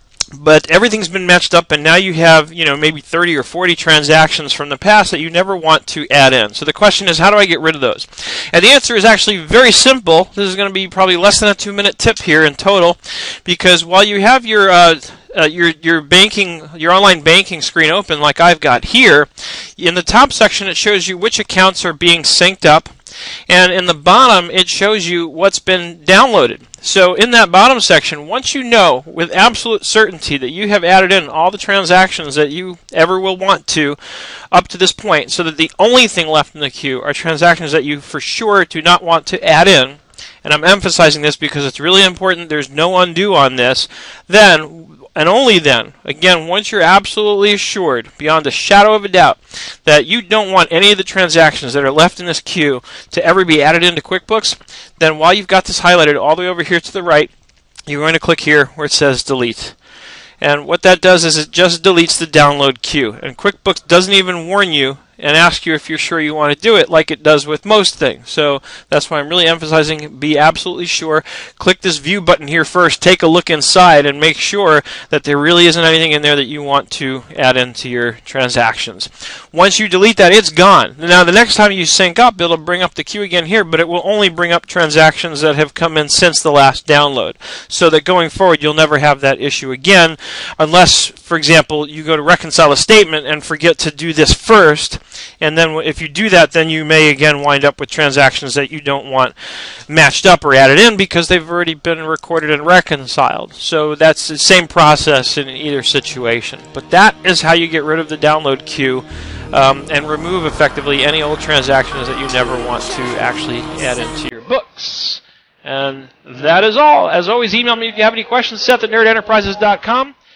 but everything's been matched up and now you have you know maybe 30 or 40 transactions from the past that you never want to add in. So the question is how do I get rid of those? And the answer is actually very simple. This is going to be probably less than a two minute tip here in total because while you have your uh, uh, your your banking your online banking screen open like I've got here in the top section it shows you which accounts are being synced up and in the bottom it shows you what's been downloaded so in that bottom section, once you know with absolute certainty that you have added in all the transactions that you ever will want to up to this point, so that the only thing left in the queue are transactions that you for sure do not want to add in, and I'm emphasizing this because it's really important, there's no undo on this, then and only then, again, once you're absolutely assured, beyond a shadow of a doubt, that you don't want any of the transactions that are left in this queue to ever be added into QuickBooks, then while you've got this highlighted all the way over here to the right, you're going to click here where it says delete. And what that does is it just deletes the download queue. And QuickBooks doesn't even warn you and ask you if you're sure you want to do it like it does with most things. So that's why I'm really emphasizing be absolutely sure. Click this view button here first, take a look inside and make sure that there really isn't anything in there that you want to add into your transactions. Once you delete that, it's gone. Now the next time you sync up, it'll bring up the queue again here, but it will only bring up transactions that have come in since the last download. So that going forward, you'll never have that issue again unless, for example, you go to reconcile a statement and forget to do this first and then if you do that, then you may again wind up with transactions that you don't want matched up or added in because they've already been recorded and reconciled. So that's the same process in either situation. But that is how you get rid of the download queue. Um, and remove effectively any old transactions that you never want to actually add into your books. And that is all. As always, email me if you have any questions, Seth at nerdenterprises.com.